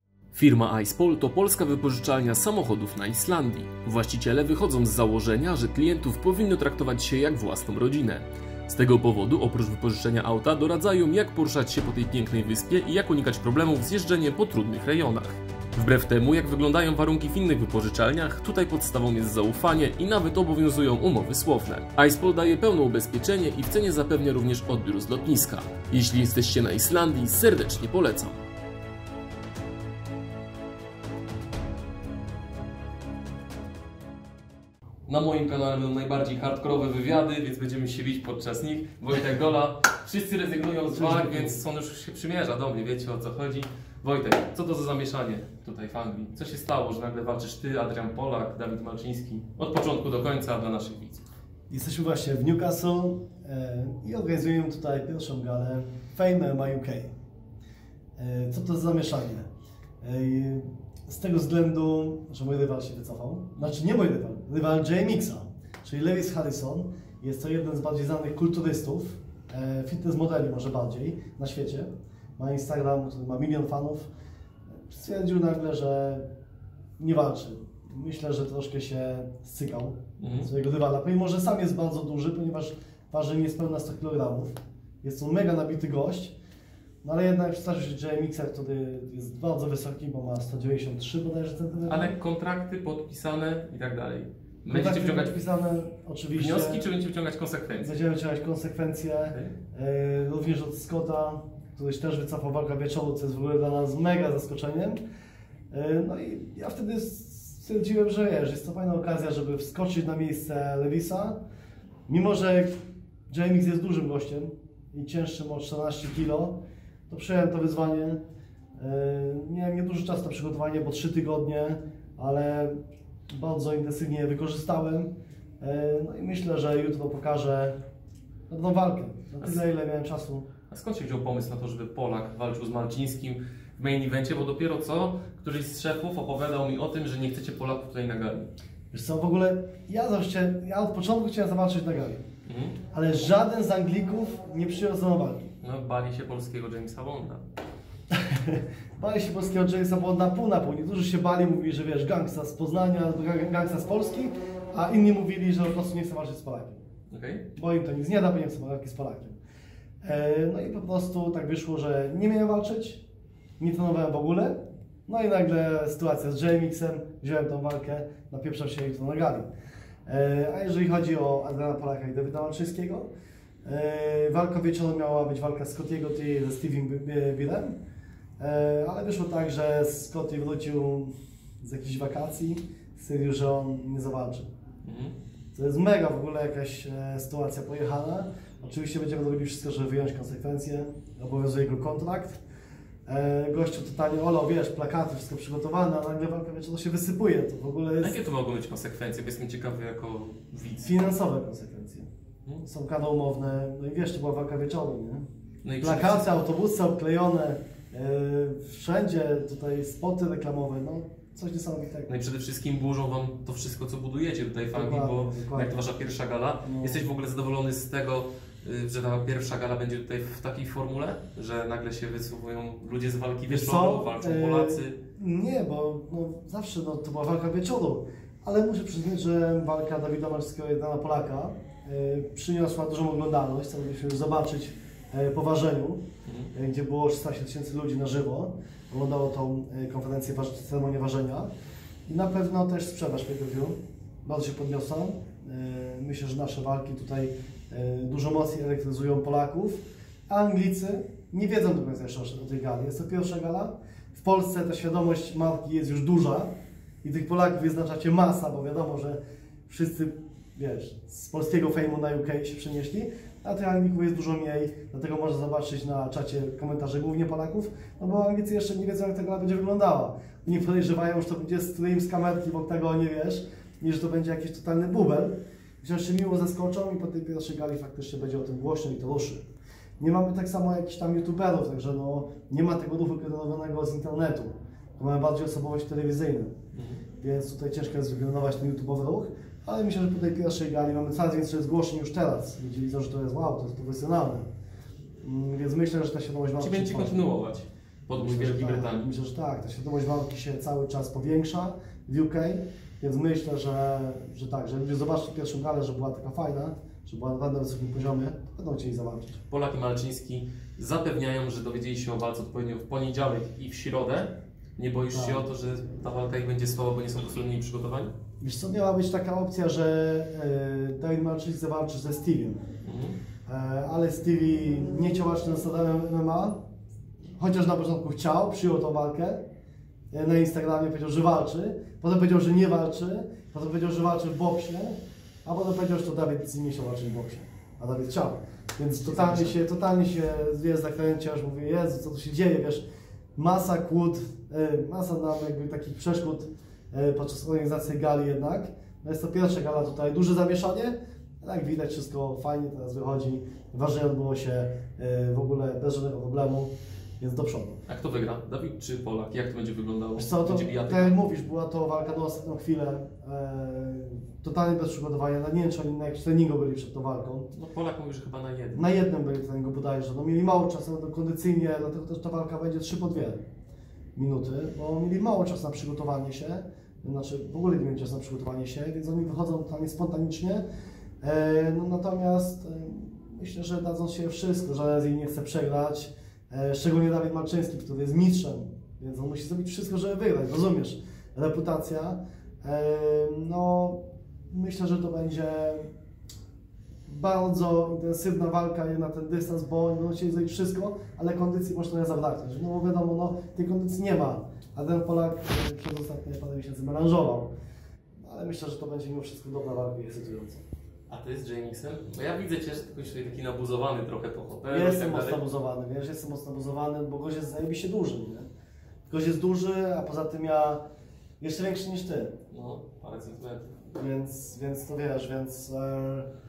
Firma iSpol to polska wypożyczalnia samochodów na Islandii. Właściciele wychodzą z założenia, że klientów powinno traktować się jak własną rodzinę. Z tego powodu, oprócz wypożyczenia auta, doradzają jak poruszać się po tej pięknej wyspie i jak unikać problemów z jeżdżeniem po trudnych rejonach. Wbrew temu, jak wyglądają warunki w innych wypożyczalniach, tutaj podstawą jest zaufanie i nawet obowiązują umowy słowne. iSpol daje pełne ubezpieczenie i w cenie zapewnia również odbiór z lotniska. Jeśli jesteście na Islandii, serdecznie polecam. Na moim kanale będą najbardziej hardkorowe wywiady, więc będziemy się bić podczas nich. Wojtek Gola, wszyscy rezygnują z walk, więc on już się przymierza do mnie, wiecie o co chodzi. Wojtek, co to za zamieszanie tutaj w Anglii? Co się stało, że nagle walczysz ty, Adrian Polak, Dawid Malczyński? Od początku do końca dla naszych widzów. Jesteśmy właśnie w Newcastle e, i organizujemy tutaj pierwszą galę Fame MMA UK. E, co to za zamieszanie? E, z tego względu, że mój rywal się wycofał. Znaczy nie mój rywal, rywal JMX-a, czyli Lewis Harrison. Jest to jeden z bardziej znanych kulturystów, e, fitness modeli może bardziej na świecie. Ma Instagram, który ma milion fanów. Stwierdził nagle, że nie walczy. Myślę, że troszkę się stykał Mhm. swojego rywala, pomimo że sam jest bardzo duży, ponieważ waży niespełna 100 kg. Jest to mega nabity gość, no ale jednak przedstawił się JMX, który jest bardzo wysoki, bo ma 193 bodajże centymetrów. Ale kontrakty podpisane i tak dalej. Będziecie Kontakty wciągać podpisane, oczywiście. wnioski, czy będziecie wyciągać konsekwencje? Będziemy wyciągać konsekwencje, Okej. e, również od Scotta, któryś też wycofał walkę wieczoru, co jest w ogóle dla nas mega zaskoczeniem. E, no i ja wtedy stwierdziłem, że wiesz, jest to fajna okazja, żeby wskoczyć na miejsce Lewisa. Mimo, że JMX jest dużym gościem i cięższym o 14 kg, to przyjąłem to wyzwanie. E, Miałem nieduży czas na przygotowanie, bo 3 tygodnie, ale bardzo intensywnie je wykorzystałem. E, No i myślę, że jutro pokażę pewną walkę. Na tyle, ile miałem czasu. A skąd się wziął pomysł na to, żeby Polak walczył z Malczyńskim w main evencie? Bo dopiero co któryś z szefów opowiadał mi o tym, że nie chcecie Polaków tutaj na gali. Wiesz co, w ogóle ja zawsze, ja od początku chciałem zawalczyć na gali, Mhm. ale żaden z Anglików nie przyjął ze mną walki. No, bali się polskiego Jamesa Bonda. Bali się polskiego Jamesa Bonda pół na pół. Niektórzy się bali, mówili, że wiesz, gangsta z Poznania, gangsta z Polski, a inni mówili, że po prostu nie chce walczyć z Polakiem. Okej? Bo im to nic nie da, bo nie chcą walki z Polakiem. E, No i po prostu tak wyszło, że nie miałem walczyć, nie trenowałem w ogóle. No i nagle sytuacja z JMX-em, wziąłem tą walkę, napieprzał się jutro na gali. E, A jeżeli chodzi o Adriana Polaka i Dawida Malczyńskiego, e, walka wieczoru miała być walka Scottiego T ze Steven Billem, ale wyszło tak, że Scotty wrócił z jakichś wakacji, stwierdził, że on nie zawalczy. Mhm. To jest mega w ogóle jakaś e, sytuacja pojechana. Oczywiście będziemy robili wszystko, żeby wyjąć konsekwencje. Obowiązuje go kontrakt. E, gościu totalnie olał, wiesz, plakaty, wszystko przygotowane, a nagle walka wieczoru się wysypuje. To w ogóle jest Jakie to mogą być konsekwencje? Bo Jestem ciekawy jako widz. finansowe konsekwencje. Mhm. Są kary umowne, no i wiesz, to była walka wieczoru, nie? No Plakaty, autobusy obklejone, e, wszędzie tutaj spoty reklamowe, no coś niesamowitego. No i przede wszystkim burzą Wam to wszystko, co budujecie tutaj w Anglii, bo Dokładnie, jak to Wasza pierwsza gala, No. jesteś w ogóle zadowolony z tego, y, że ta pierwsza gala będzie tutaj w takiej formule, że nagle się wysuwają ludzie z walki wieczoru, walczą E, Polacy. Nie, bo no, zawsze no, to była walka wieczoru, ale muszę przyznać, że walka Dawida Marskiego i Dana Polaka przyniosła dużą oglądalność, co mogliśmy zobaczyć e, po ważeniu, Mhm. e, gdzie było 16 tysięcy ludzi na żywo, oglądało tą e, konferencję, ceremonię ważenia i na pewno też sprzedaż pay per view bardzo się podniosła. Myślę, że nasze walki tutaj dużo mocniej elektryzują Polaków, a Anglicy nie wiedzą do końca jeszcze o tej gali. Jest to pierwsza gala. W Polsce ta świadomość marki jest już duża i tych Polaków jest znacznie masa, bo wiadomo, że wszyscy, wiesz, z polskiego fejmu na UK się przenieśli. A tych Anglików jest dużo mniej, dlatego można zobaczyć na czacie komentarze głównie Polaków, no bo Anglicy jeszcze nie wiedzą jak ta gra będzie wyglądała. Nie podejrzewają, że to będzie stream z kamerki w oktagonie, wiesz, niż że to będzie jakiś totalny bubel. Że się miło zaskoczą i po tej pierwszej gali faktycznie będzie o tym głośno i to ruszy. Nie mamy tak samo jakichś tam youtuberów, także no, nie ma tego ruchu kreowanego z internetu. To mamy bardziej osobowość telewizyjną, więc tutaj ciężko jest wyglądać ten YouTube'owy ruch, ale myślę, że po tej pierwszej gali mamy coraz więcej zgłoszeń już teraz. Ludzie widzą, że to jest wow, to jest profesjonalne. Mm, Więc myślę, że ta świadomość Czy walki będzie się tworzy. kontynuować podbój Wielkiej tak. Brytanii? Myślę, że tak. Ta świadomość walki się cały czas powiększa w UK, więc myślę, że, że tak, że ludzie zobaczą pierwszą galę, że była taka fajna, że była naprawdę na wysokim poziomie, to będą chcieli zobaczyć. Polak i Malczyński zapewniają, że dowiedzieli się o walce odpowiednio w poniedziałek i w środę. Nie boisz Tak. się o to, że ta walka ich będzie słaba, bo nie są po przygotowani? Wiesz co, miała być taka opcja, że e, Dawid Malczyński zawalczy ze Steviem, Mhm. e, ale Stevie nie chciał walczyć na zasadach MMA, chociaż na początku chciał, przyjął tą walkę, e, na Instagramie powiedział, że walczy, potem powiedział, że nie walczy, potem powiedział, że walczy w boksie, a potem powiedział, że to Dawid nie chciał walczyć w boksie, a Dawid chciał. Więc totalnie się, totalnie się wiesz, zakręcił, aż mówię, Jezu, co tu się dzieje, wiesz, masa kłód, masa jakby takich przeszkód podczas organizacji gali jednak. No jest to pierwsza gala tutaj, duże zamieszanie, ale jak widać wszystko fajnie teraz wychodzi, ważnie odbyło się e, w ogóle bez żadnego problemu, więc do przodu. A kto wygra? Dawid czy Polak? Jak to będzie wyglądało? Wiesz co, to, tak jak mówisz, była to walka na ostatnią chwilę, e, totalnie bez przygotowania, na nie wiem czy oni na jakimś treningu byli przed tą walką. No Polak mówi, że chyba na jeden. Na jednym byli treningu bodajże, no mieli mało czasu będą kondycyjnie, dlatego też ta walka będzie 3 po 2 minuty, bo mieli mało czasu na przygotowanie się, znaczy w ogóle nie mieli czasu na przygotowanie się, więc oni wychodzą totalnie spontanicznie. E, no, natomiast e, myślę, że dadzą się wszystko, że z nie chce przegrać, e, szczególnie Dawid Malczyński, który jest mistrzem, więc on musi zrobić wszystko, żeby wygrać, rozumiesz? Reputacja. No, myślę, że to będzie bardzo intensywna walka na ten dystans, bo będą chcieli zrobić wszystko, ale kondycji można nie zabraknąć. No bo wiadomo, no, tej kondycji nie ma. A ten Polak e, przez ostatnie parę miesięcy melanżował. Ale myślę, że to będzie mimo wszystko dobra walka i ekscytująca. A ty z Jamesem? Bo ja widzę cię, że tylko taki nabuzowany trochę po hotelu Jestem tak mocno dalej. abuzowany, wiesz, jestem mocno abuzowany, bo gość jest zajebiście duży, nie? Gość jest duży, a poza tym ja jeszcze większy niż ty. No, parę centymetrów. Więc, więc to wiesz, więc e,